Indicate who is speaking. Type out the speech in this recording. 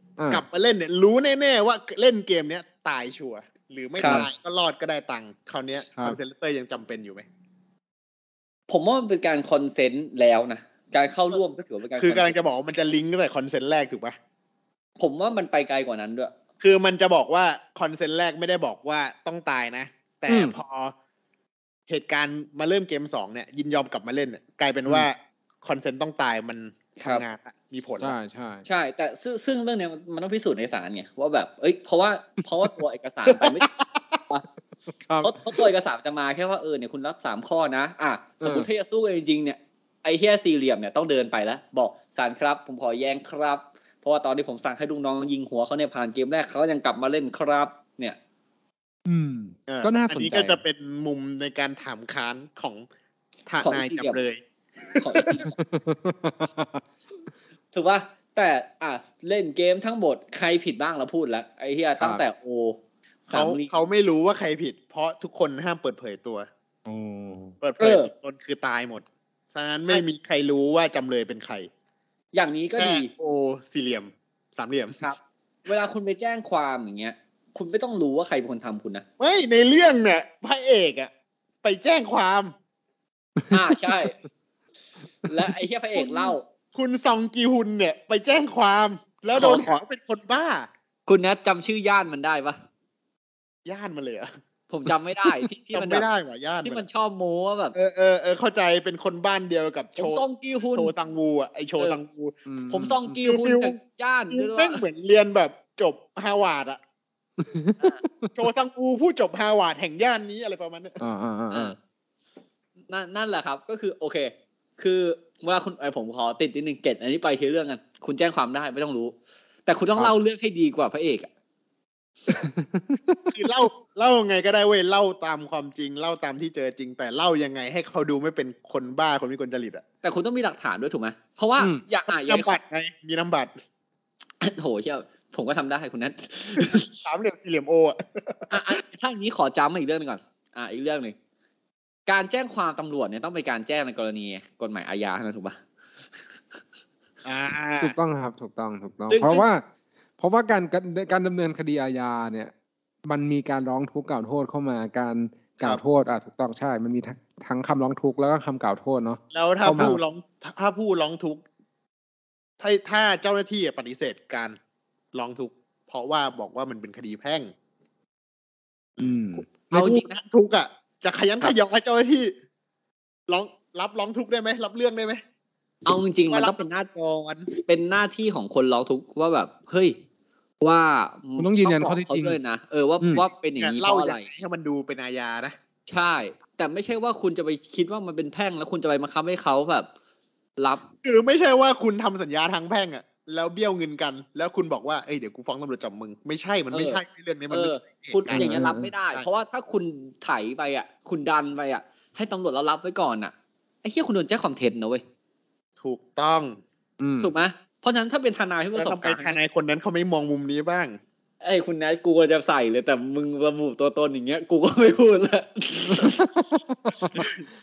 Speaker 1: กลับมาเล่นเนี่ยรู้แน่ๆว่าเล่นเกมเนี้ยตายชัวร์หรือไม่
Speaker 2: ครับ
Speaker 1: ตายก็รอดก็ได้ตังค์คราวเนี้ย
Speaker 2: ครับ
Speaker 1: คอนเซนเตอร์ยังจำเป็นอยู่ไหม
Speaker 3: ผมว่ามันเป็นการคอนเซนต์แล้วนะการเข้าร่วมก็ถือว่าเป็นการ
Speaker 1: คือกำลังจะบอกว่ามันจะลิงก์ตั้งแต่คอนเซนต์แรกถูกปะ
Speaker 3: ผมว่ามันไปไกลกว่านั้นด้วย
Speaker 1: คือมันจะบอกว่าคอนเซนต์แรกไม่ได้บอกว่าต้องตายนะ แต่
Speaker 2: อืม
Speaker 1: พอเหตุการณ์มาเริ่มเกมสองเนี่ย ยินยอมกลับมาเล่นเนี่ยกลายเป็นว่าคอนเซนต์ต้องตายมัน
Speaker 3: ครับ
Speaker 1: ทำงานละมีผลละ
Speaker 2: ใช่ใช่
Speaker 3: ใช่ แต่ซึ่งซึ่งเรื่องเนี้ยมันมันต้องพิสูจน์ในศาลไงว่าแบบเอ้ยเพราะว่าเพราะว่าตัวเอกสารไปไม่
Speaker 2: ครับ
Speaker 3: เพราะเพราะตัวเอกสารจะมาแค่ว่าเออเนี่ยคุณรับสามข้อนะอ่ะสมมติ
Speaker 2: เออ
Speaker 3: ถ้าจะสู้กันจริงๆเนี่ยไอ้เฮียสี่เหลี่ยมเนี่ยต้องเดินไปแล้ว บอกสารครับ ผมขอแย้งครับ เพราะว่าตอนที่ผมสั่งให้ลูกน้องยิงหัวเขาเนี่ยผ่านเกมแรกเขายังกลับมาเล่นครับ เนี่ย
Speaker 2: อืม
Speaker 1: เออ
Speaker 2: ก็น่าส
Speaker 1: อั
Speaker 2: น
Speaker 1: นนี้
Speaker 2: ใจ
Speaker 1: ก็จะเป็นมุมในการถามค้านของท
Speaker 3: ของ
Speaker 1: นาย
Speaker 3: ที่
Speaker 1: จับ
Speaker 3: แบบ
Speaker 1: เลย
Speaker 3: ขอ ถูกป่ะแต่อ่ะเล่นเกมทั้งหมดใครผิดบ้างเราพูดแล้วไอ้เฮียตั้งแต่โอ
Speaker 1: เขา
Speaker 3: สมลี
Speaker 1: เขาไม่รู้ว่าใครผิด เพราะทุกคนห้ามเปิดเผยตัว
Speaker 2: โอ้
Speaker 1: เปิดเผย
Speaker 3: เออ
Speaker 1: ตัวตนคือตายหมดฉะนั้นไม่มีใครรู้ว่าจำเลยเป็นใคร
Speaker 3: อย่างนี้ก็ดี
Speaker 1: แค่โอสี่เหลี่ยม สามเหลี่ยม
Speaker 3: ครับ เวลาคุณไปแจ้งความอย่างเงี้ย คุณไม่ต้องรู้ว่าใครเป็นคนทำคุณนะ
Speaker 1: ไม่ในเรื่องเนี่ยพระเอกอะไปแจ้งความ
Speaker 3: อ่าใช่ และไอ้เฮียพระเอกเล่า
Speaker 1: คุณซองกีฮุนเนี่ย ไปแจ้งความ แล้วโดน
Speaker 3: ขอ
Speaker 1: หาว่าเป็นคนบ้า
Speaker 3: คุณแนทจำชื่อย่านมันได้ปะ
Speaker 1: ย่านมาเลยเหรอะ
Speaker 3: ผมจำไม่ได้ที่ที่มันแบ
Speaker 1: จำไม่
Speaker 3: บ
Speaker 1: ได้ว่ะย่าน
Speaker 3: ที่มัน
Speaker 1: น
Speaker 3: ชอบโม้ว่าแบบ
Speaker 1: เออเออเออเข้าใจเป็นคนบ้านเดียวกับ
Speaker 3: ผ
Speaker 1: โช
Speaker 3: ม
Speaker 1: ว์
Speaker 3: ซองกีฮุน
Speaker 1: โชว์ตังวูอะไอโชว์ตังวู
Speaker 3: ผมซองกีฮุน
Speaker 1: ฟิว
Speaker 3: จากย่านด้วย
Speaker 1: แม่
Speaker 3: ว่าง
Speaker 1: เหมือนเรียนแบบจบฮาวาดอะโชซังอูผู้จบฮาวาดแห่งย่านนี้อะไรประมาณเนี้ย
Speaker 2: อ่าอ่าอ่าอ่า
Speaker 3: นั่นนั่นแหละครับ ก็คือโอเค คือเวลาคุณไอยผมขอติดนิดนึงเกตอันนี้ไปทีเรื่องกันคุณแจ้งความได้ไม่ต้องรู้ แต่คุณต้อ
Speaker 2: ค
Speaker 3: ง
Speaker 2: รับ
Speaker 3: เล่าเรื่องให้ดีกว่าพระเอกอะ
Speaker 1: คือเล่าเล่าไงก็ได้เว้ยเล่าตามความจริง เล่าตามที่เจอจริง แต่เล่ายังไงให้เขาดูไม่เป็นคนบ้าคนวิกลจริตอะ
Speaker 3: แต่คุณต้องมีหลักฐานด้วยถูกไหมเพราะว่า
Speaker 2: อืม
Speaker 3: อยากอ่ะอย่าง
Speaker 1: นำบัตรไงมีนำบัตร
Speaker 3: โหเชี่ยผมก็ทำได้คุณแนท
Speaker 1: สามเหลี่ยมสี่เหลี่ยมโออะ
Speaker 3: อ่ะอ่ะถ้าอย่างนี้ขอจำมาอีกเรื่องหนึงก่อน อ่ะอีกเรื่องหนึ่งการแจ้งความตำรวจเนี่ยต้องเป็นการแจ้งในกรณีกฎหมายอาญาเท่านั้นถูกปะ
Speaker 1: อ่า
Speaker 2: ถูกต้องครับถูกต้องถูกต้อง
Speaker 3: ซึ่ง
Speaker 2: เพราะว่า เพราะว่าการการการดำเนินคดีอาญาเนี่ย มันมีการร้องทุกข์กล่าวโทษเข้ามาการกล่าวโทษอ่ะถูกต้องใช่ มันมีทั้งทั้งคำร้องทุกข์แล้วก็คำกล่าวโทษเนาะ
Speaker 1: แล้วถ้า
Speaker 2: เข้ามา
Speaker 1: ผู้ร้องถ้าผู้ร้องทุกข์ถ้าถ้าเจ้าหน้าที่ปฏิเสธการร้องทุกข์เพราะว่าบอกว่ามันเป็นคดีแพ่ง
Speaker 2: อืม
Speaker 3: เอาจริงนะ
Speaker 1: ทุกข์อ่ะจะขยันขยอให้เจ้าหน้าที่ร้องรับร้องทุกข์ได้ไหมรับเรื่องได้ไหม
Speaker 3: เอาจริงๆมัน
Speaker 1: ว่ารั
Speaker 3: ต้อง
Speaker 1: บ
Speaker 3: เป็นหน้า
Speaker 1: ก่อน
Speaker 3: เป็นหน้าที่ของคนร้องทุกข์ว่าแบบเฮ้ยว่า
Speaker 2: คุณต้องยืนยันข้อเท็จจริง
Speaker 3: ต้บกเขาด้วยนะเออว่า
Speaker 2: อืม
Speaker 3: ว่าเป็นอย่างนี้เพ
Speaker 1: เล่า
Speaker 3: ราะ
Speaker 1: อะ
Speaker 3: อะไรไร
Speaker 1: ให้มันดูเป็นอาญานะ
Speaker 3: ใช่ แต่ไม่ใช่ว่าคุณจะไปคิดว่ามันเป็นแพ่งแล้วคุณจะไปมาคับให้เขาแบบ รับ
Speaker 1: คือไม่ใช่ว่าคุณทำสัญญาทางแพ่งอ่ะ แล้วเบี้ยวเงินกัน แล้วคุณบอกว่าเอ้ยเดี๋ยวกูฟ้องตำรวจจับมึงไม่ใช่มันไม่ใช่เรื่องนี้มันไม่ใช่
Speaker 3: คุณอย่างเงี้ยรับไม่ได้
Speaker 1: ใช่
Speaker 3: เพราะว่าถ้าคุณไถไปอ่ะ คุณดันไปอ่ะ ให้ตำรวจเรารับไว้ก่อนอ่ะไอ้เหี้ยคุณโดนแจ้งความเท็จนะเว้ย
Speaker 1: ถูกต้อง
Speaker 2: อืม
Speaker 3: ถูกไหมเพราะฉะนั้นถ้าเป็นทนายที่ป
Speaker 1: แล้ว
Speaker 3: ระสบ
Speaker 1: ทำไม
Speaker 3: การณ์
Speaker 1: ทนายคนนั้นเขาไม่มองมุมนี้บ้าง
Speaker 3: ไอ้ยคุณแนทกูก็จะใส่เลยแต่มึงระบุตัวตนอย่างเงี้ย กูก็ไม่พูดละ